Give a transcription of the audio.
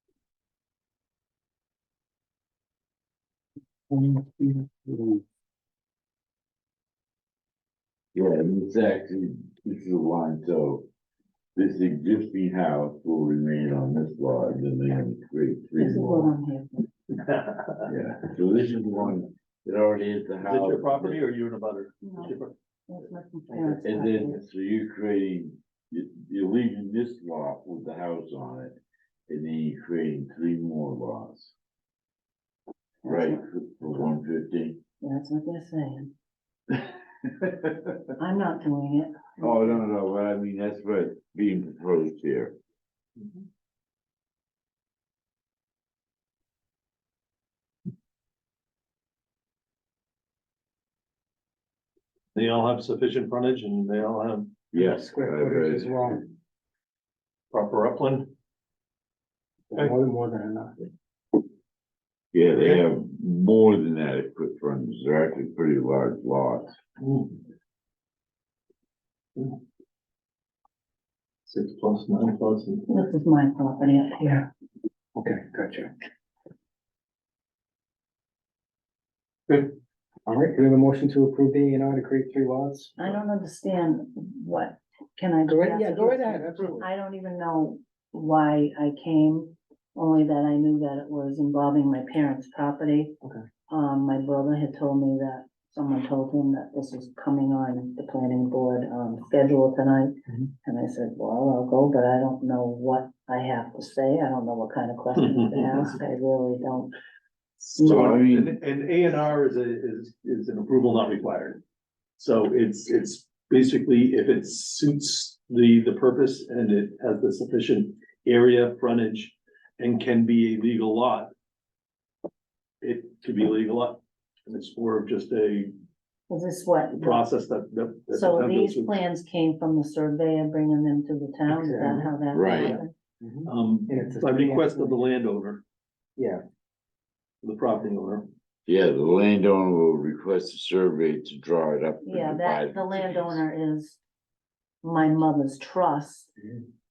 Yeah, and it's actually, this is a line, so. This existing house will remain on this lot, and then they have to create three this is what lots. I'm here for. Yeah, so this is one that already is the Is house. it your property or you and a butter? No, that's what my parents And got me. then, so you're creating, you- you're leaving this lot with the house on it, and then you're creating three more lots. Right, for- for one fifty? Yeah, That's what they're saying. I'm not doing it. Oh, no, no, but I mean, that's what's being proposed here. They all have sufficient frontage and they all have Yes. Square footage as well. proper upland. More than, more than enough. Yeah, they have more than adequate frontage, they're actually pretty large lots. Six plus, nine plus. and- This is my property up here. Okay, gotcha. Good. All right, do we have a motion to approve the A and R to create three lots? I don't understand what, can I? Go right, just yeah, ask go you- right ahead, absolutely. I don't even know why I came, only that I knew that it was involving my parents' property. Okay. Um, my brother had told me that, someone told him that this was coming on the planning board, um, schedule tonight. Mhm. And I said, well, I'll go, but I don't know what I have to say, I don't know what kind of questions to ask, I really don't. So, I mean- and, and A and R is a, is, is an approval not required. So it's, it's basically if it suits the, the purpose and it has the sufficient area, frontage, and can be a legal lot. It could be a legal lot, and it's more of just a Is this what? process that, that. that So the town goes these through. plans came from the surveyor bringing them to the town, is that how that? Right. happened? Um, And it's a by request of the three-acre- landowner, Mm-hmm. Yeah, the property owner. Yeah, the landowner will request a survey to draw it up. and Yeah, divide it that, into the these. landowner is my mother's trust. Mhm.